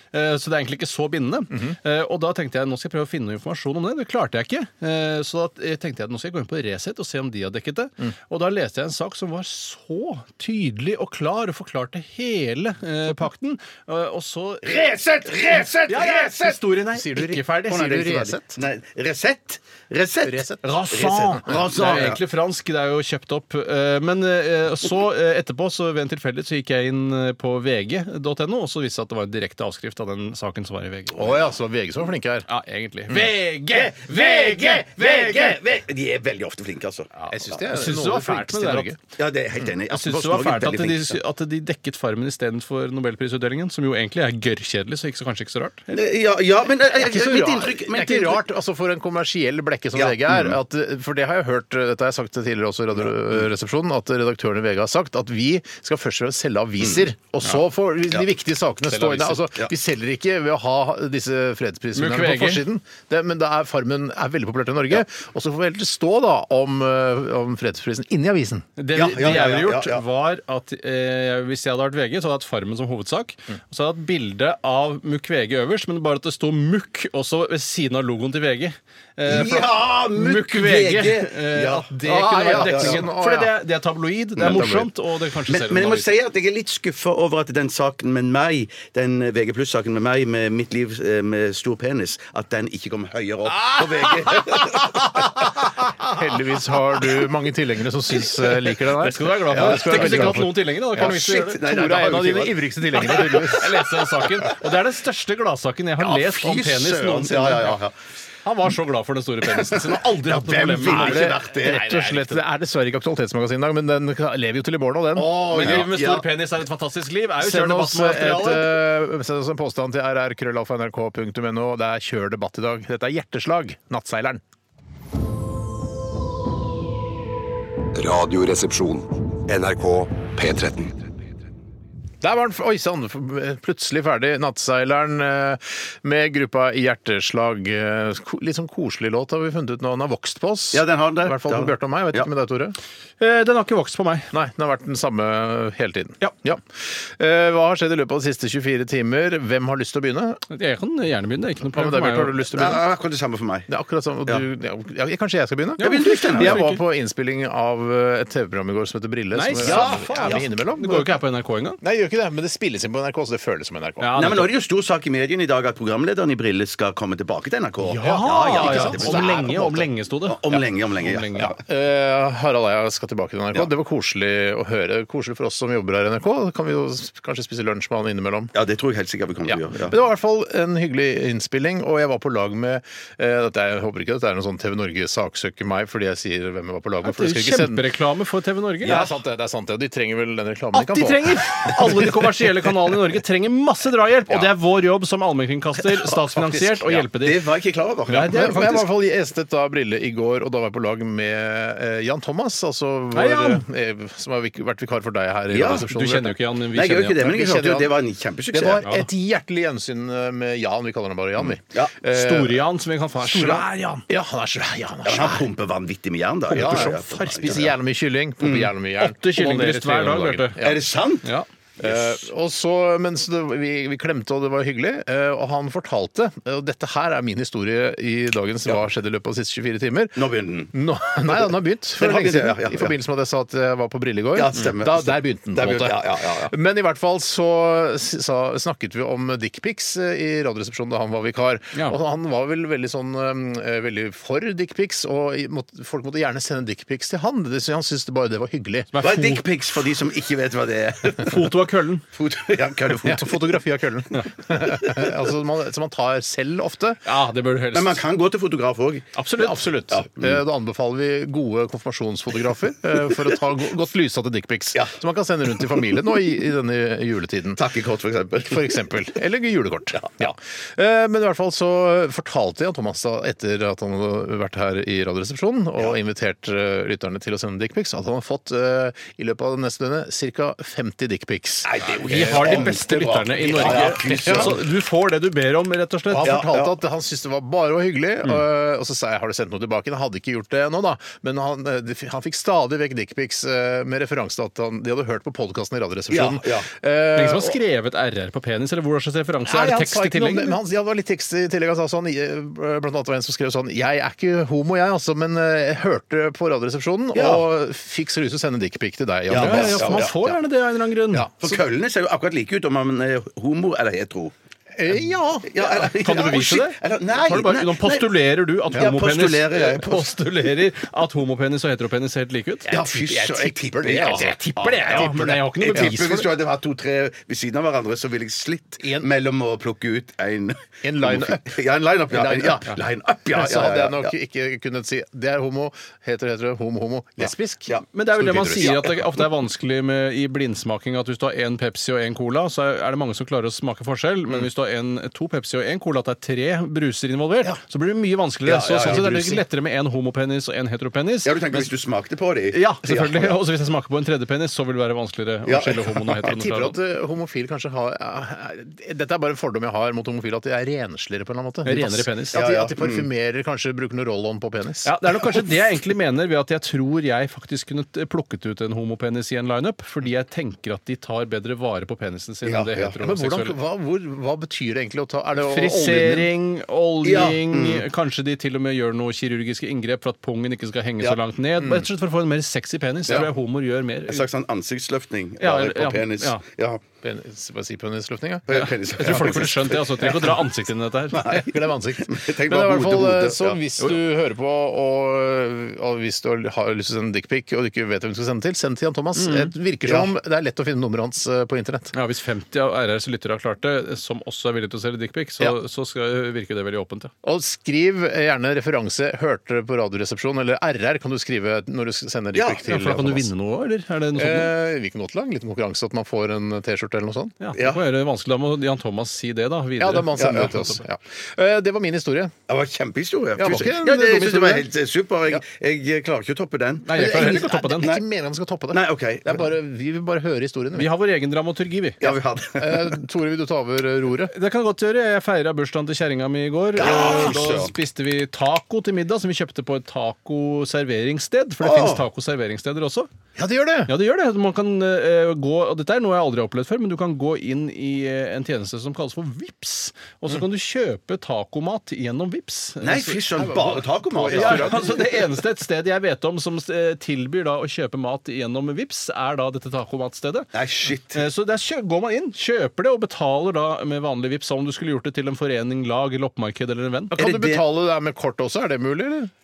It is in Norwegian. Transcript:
Eh, Så det er egentlig ikke så bindende. Mhm. Eh, Og da tenkte jeg nå skal jeg prøve å finne noe informasjon om det. Det klarte jeg ikke. Eh, Så da eh, tenkte jeg at nå skal jeg gå inn på Resett og se om de har dekket det. Mm. Og da leste jeg en sak som var så tydelig og klar og forklarte hele eh, pakten. Eh, Og så Resett! Resett! Ja, ja, Resett! Historien er Sier du re- ikke ferdig. Å, nei, Sier du det er ikke Resett? Resett? Nei, Resett? Resett? Resett. Rasan! Rasan, Det er jo ja. egentlig fransk, det er jo kjøpt opp. Eh, Men eh, så eh, etterpå, så ved en tilfeldighet, så gikk jeg inn eh, på vg.no, og så viste det seg at det var en direkte avskrift av den saken som var i VG. Å ja, så det var VG som var flinke her. Ja, egentlig. VG! VG! VG! VG! De er veldig ofte flinke, altså. Jeg syns det, er Jeg syns noen av det var de fælt flinkeste med i det. Norge. at- Ja, det er helt enig. Altså, Jeg syns det var Aftenposten fælt er at veldig de, flinke. at de dekket Farmen istedenfor nobelprisutdelingen, som jo egentlig er gørrkjedelig, så ikke så kanskje ikke så rart. Ja, ja, men eh, eh, Det er mitt ikke så rart, inntrykk det er ikke rart altså for en kommersiell blekke som Ja. Mm. VG er. At, eh, for det har jeg hørt, dette har jeg sagt tidligere også i Radioresepsjonen, at redaktørene i VG har sagt at vi skal først og fremst selge aviser, Mm. og så får vi de viktige sakene Selge stå inne. aviser. Altså, Ja. Vi selger ikke ved å ha disse fredsprisene Mukk på VG. forsiden, det, men da er Farmen er veldig populært i Norge. Og så får vi heller stå da om, eh, om fredsprisen inni avisen. Det, Ja, det ja, ja, jeg ville ja, ja, gjort, ja. var at eh, hvis jeg hadde vært VG, så hadde jeg hatt Farmen som hovedsak. Og så hadde jeg hatt bilde av Mukk-VG øverst, men bare at det sto Mukk også ved siden av logoen til VG. Eh, for- Ja, Mukk VG! eh, Ja. At det Ah, kunne ja, ja, ja. vært dekningen. Sånn, å, For det, ja. er- det er tabloid, det er er tabloid. morsomt, og det kanskje Men, selger men jeg noen må aviser. si at jeg er litt skuffa over at den saken med meg, den VG saken med meg med mitt liv eh, med stor penis, at den ikke kom høyere opp på VG. Heldigvis har du mange tilhengere som syns eh, liker det der. Det skal du være glad for. Ja, det Tenk skal du være veldig hvis jeg ikke glad hatt for. noen tilhengere. da, da Ja, kan vi ikke shit, gjøre det. nei, nei, Tore det er har en jo av ikke dine vært. ivrigste tilhengere, tydeligvis. Jeg leste den saken, og det er den største gladsaken jeg har lest om penis noensinne. Ja, ja, ja, ja. Han var så glad for den store penisen sin og har aldri hatt noe hvem problem med ville det. ikke vært det? Rett og slett, Det er dessverre ikke Aktualitetsmagasinet i dag, men den lever jo til i morgen òg, den. Men livet med stor Ja. penis er et fantastisk liv. Er jo kjør Send oss, debatt med et, materiale. eh, send oss en påstand til rrkrøllalfa.nrk.no. Det er kjør debatt i dag. Dette er Hjerteslag, Nattseileren. Radioresepsjon. NRK P13. Der var den f- Oi sann, f- plutselig ferdig. 'Nattseileren' eh, med gruppa Hjerteslag. Eh, ko- Litt sånn koselig låt har vi funnet ut nå. Den har vokst på oss. Ja, den har det. I hvert fall på Ja. Bjarte og meg. Vet Ja. ikke med deg, Tore. Eh, Den har ikke vokst på meg. Nei, den har vært den samme hele tiden. Ja. Eh, Hva har skjedd i løpet av de siste 24 timer? Hvem har lyst til å begynne? Jeg kan gjerne begynne. Det er ikke noe Hva med problem deg, Bjarte? Har for du meg. å- lyst til å Det begynne? er akkurat det samme for meg. Det er akkurat samme. og Du, ja. ja, kanskje jeg skal begynne? Ja, vil du, Steinar? jeg var på Hvorfor innspilling av eh, et TV-program i går som heter Brille. Nei, som ja, jeg er med innimellom. Det går jo ikke her på NRK engang. Nei, jeg gjør ikke det, men det spilles inn på NRK, så det føles som NRK. Ja, Nei, men Nå er det jo stor sak i mediene i dag at programlederen i Brille skal komme tilbake til NRK. Ja, ja, ikke ja. sant? det Så det Om er blir- lenge, om lenge sto det. Om lenge, om lenge. Om lenge, Ja. ja. Eh, Harald Eia skal tilbake til NRK. Det var koselig å høre. Koselig for oss som jobber her i NRK. Da kan vi jo s- kanskje spise lunsj med han innimellom. Ja, det tror jeg helt sikkert vi kommer til å gjøre. Men Ja. det var i hvert fall en hyggelig innspilling, og jeg var på lag med eh, dette, er- Jeg håper ikke dette er noe sånn TV Norge saksøker meg fordi jeg sier hvem jeg var på lag med. For Det det skal er jo ikke sende kjempereklame for TV Norge. Ja, det er sant, det. det er sant det. Og de trenger vel den reklamen At de trenger! Alle de kommersielle kanalene i Norge trenger masse drahjelp, og det er vår jobb som allmennkringkaster, statsfinansiert, å hjelpe dem. Det var jeg ikke klar over. Men jeg var i hvert fall gjestet da Brille i går, og da var jeg på lag med eh, Jan Thomas, altså vår, Hei, Jan! eh, som har vik- vært vikar for deg her. i Ja, Du radioresepsjonen, kjenner jo Bjarte. ikke Jan, men vi Nei, jeg gjør kjenner ikke det, Jan. men jeg Vi hørte kjenner jo han. det var en Det kjempesuksess. var Ja da. Mm, et hjertelig gjensyn eh, med Jan. Vi kaller han bare Jan, vi. Ja. Eh, Store-Jan, som vi kan få. Svær Svær-Jan. Ja, han er svær. Ja, han er Ja, svær. Han pumper vanvittig med jern, da. Ja, Ja, ja, ja. ja, Spiser jævla mye kylling. Pumper jævla mye jern. Mm. Åtte Onanerer kyllingbryst hver dag, tre ganger om Bjarte. dagen. Ja. Er det sant? Ja. Eh, og så, mens det, vi, vi klemte og det var hyggelig, eh, og han fortalte eh, Og dette her er min historie i dagens Hva skjedde i løpet av de siste 24 timer. Nå begynner den. Nå, nei, han har begynt for Den har lenge begynt, siden. ja, ja, I ja. forbindelse med at jeg sa at jeg var på Brille i går. Ja, stemmer. da, der begynte den. på Der en måte. begynte- ja, ja, ja, ja. Men i hvert fall så s- sa, snakket vi om dickpics i Radioresepsjonen da han var vikar. Ja. Og han var vel veldig sånn eh, veldig for dickpics, og i- måtte, folk måtte gjerne sende dickpics til han. Det, så han syntes det bare det var hyggelig. Hva er dickpics for de som ikke vet hva det er? Foto av køllen. Foto, ja, køddefoto. Ja, fotografi av køllen. altså, man, som man tar selv ofte. Ja, det bør du helst. Men man kan gå til fotograf òg. Absolutt. Absolutt. Mm. Eh, Da anbefaler vi gode konfirmasjonsfotografer eh, for å ta go godt lysete dickpics. Ja. Som man kan sende rundt til familien nå i, i denne juletiden. Takkekort, for eksempel. For eksempel. Eller julekort. Ja. Eh, Men i hvert fall så fortalte jeg Thomas da, etter at han hadde vært her i Radioresepsjonen og invitert eh, lytterne til å sende dickpics, at han har fått eh, i løpet av det neste døgnet ca. 50 dickpics. Vi Eh, har de beste lytterne i Norge. Ja, ja. Så du får det du ber om, rett og slett. Og han Ja, fortalte ja. at han syntes det var bare var hyggelig. Mm. øh, Og, og så sa jeg har du sendt noe tilbake. Han hadde ikke gjort det ennå, da. Men han, eh, det- han fikk stadig vekk dickpics eh, med referanse til at han, de hadde hørt på podkasten i Radioresepsjonen. Ja, Eh, Ingen som har skrevet RR på penis, eller hvor slags referanse? Nei, Er det han tekst sa i ikke noe om tillegg? det, men han, ja, det var litt tekst i tillegg. Han sa sånn, eh, blant annet var det en som skrev sånn Jeg er ikke homo, jeg, altså, men eh, jeg hørte på Radioresepsjonen Ja. og fikk så lyst til å sende dickpic til deg. Jan Ja, Ja, Thomas. ja, for man får gjerne det av en eller annen grunn. Ja. For køllene ser jo akkurat like ut om man er homo eller hetero. Eh, ja. Ja, eller- Kan du ja, bevise shit, det? Eller, nei, Har du bare, nei, nå postulerer du at Ja, homopenis postulerer jeg. postulerer at homopenis og heteropenis ser helt like ut? nei. Ja, fy søren, jeg tipper det. Jeg altså. tipper det, ja, men jeg har ikke noe Jeg bevis tipper for Hvis du hadde hatt to-tre ved siden av hverandre, så ville jeg slitt En- mellom å plukke ut en En line-up. Ja, en line-up, ja. En line-up. ja. Line-up, ja, så ja, hadde ja, jeg nok ja. ikke kunnet si det er homo, heter heter homo, homo, lesbisk. Ja. Men det er vel Stor det man klitoris. sier, at det ofte er vanskelig med, i blindsmaking at hvis du har én Pepsi og én Cola, så er det mange som klarer å smake forskjell, Mm. men hvis du har en, to Pepsi og én Cola, at det er tre bruser involvert, så blir det mye vanskeligere. Ja, ja, ja, så sånn sett er det bruser. litt lettere med én homopenis og én heteropenis. Ja, du tenker hvis du smakte på dem? Ja, selvfølgelig. Og så hvis jeg smaker på en tredje penis, så vil det være vanskeligere å Ja. skille homoen og Jeg heteroen tipper fra at eh, homofile kanskje har er- er- Dette er bare en fordom jeg har mot homofile, at de er renslere på en eller annen måte. De Renere pass- penis. At Ja, de, ja. at de parfymerer, kanskje bruker noe roll-on på penis. Ja, Det er nok kanskje det jeg egentlig mener ved at jeg tror jeg faktisk kunne t- plukket ut en homopenis i en lineup, fordi jeg tenker at de tar bedre vare på penisen sin Ja, enn det ja. Men hvordan, heteroseksuelle. hva, hvor, hva betyr det egentlig å ta er det å- Frisering, Ja, oljing mm. Kanskje de til og med gjør noe kirurgiske inngrep for at pungen ikke skal henge Ja. så langt Mm. ned. Rett og slett for å få en mer sexy penis. Jeg tror jeg homoer gjør mer. En slags sånn ansiktsløftning Ja, bare ja, på penis. ja. Ja. Penis, hva sier penisløftning, ja? Penis. Jeg tror folk ville skjønt det. altså, Trenger ikke å dra ansiktet inn i dette her. Glem ansikt. Men i tenk bare hvert fall, hode, hode, så ja. hvis du hører på, og, og hvis du har lyst til å sende dickpic, og du ikke vet hvem du skal sende til, send til Jan Thomas. Det virker som det er lett å finne nummeret hans eh, på internett. Ja, Hvis 50 av RRs lyttere har klart det, som også er villige til å selge dickpic, så, Ja. så skal, virker det veldig åpent. ja. Og skriv eh, gjerne referanse 'hørte på Radioresepsjonen', eller RR kan du skrive når du sender Ja, dickpic Ja, til for da kan du Thomas. vinne noe, eller? Er det noe sånt? noe? Eh, vi kunne godt lage en liten konkurranse, at man får en T-skjorte eller noe sånt. Ja, ja. Det må være vanskelig. Da må Jan Thomas si det, da. Videre. Ja, da må han sende Ja, ja. det til oss. Ja. Eh, det var min historie. Det var kjempehistorie. Ja, var Tusen- ikke en ja, det, dum jeg synes det var historie. helt eh, super. Jeg, jeg klarer ikke å toppe den. Nei, jeg klarer heller ikke å toppe den. Det er ikke meningen vi skal toppe det. Nei, ok. det er bare, vi vil bare høre historiene. Vi Vi. har vår egen dramaturgi, vi. Ja, vi har det. Eh, Tore, vil du ta over eh, roret? Det kan jeg godt gjøre. Jeg feira bursdagen til kjerringa mi i går. Ja, og da søren. spiste vi taco til middag, som vi kjøpte på et tacoserveringssted. For det Å. fins tacoserveringssteder også. Ja, det gjør det! Ja, det gjør det. Man kan eh, gå, og Dette er noe jeg aldri har opplevd før, men du kan gå inn i eh, en tjeneste som kalles for VIPS, og så kan du kjøpe tacomat gjennom VIPS. Nei, fy søren, bare tacomat! Ja, altså Det eneste et sted jeg vet om som eh, tilbyr da å kjøpe mat gjennom VIPS, er da dette tacomatstedet. Nei, shit. Eh, Så der kjø- går man inn, kjøper det og betaler da med vanlig VIPS som om du skulle gjort det til en forening, lag, loppemarked eller en venn. Kan det du det- betale det der med kort også? Er det mulig, eller?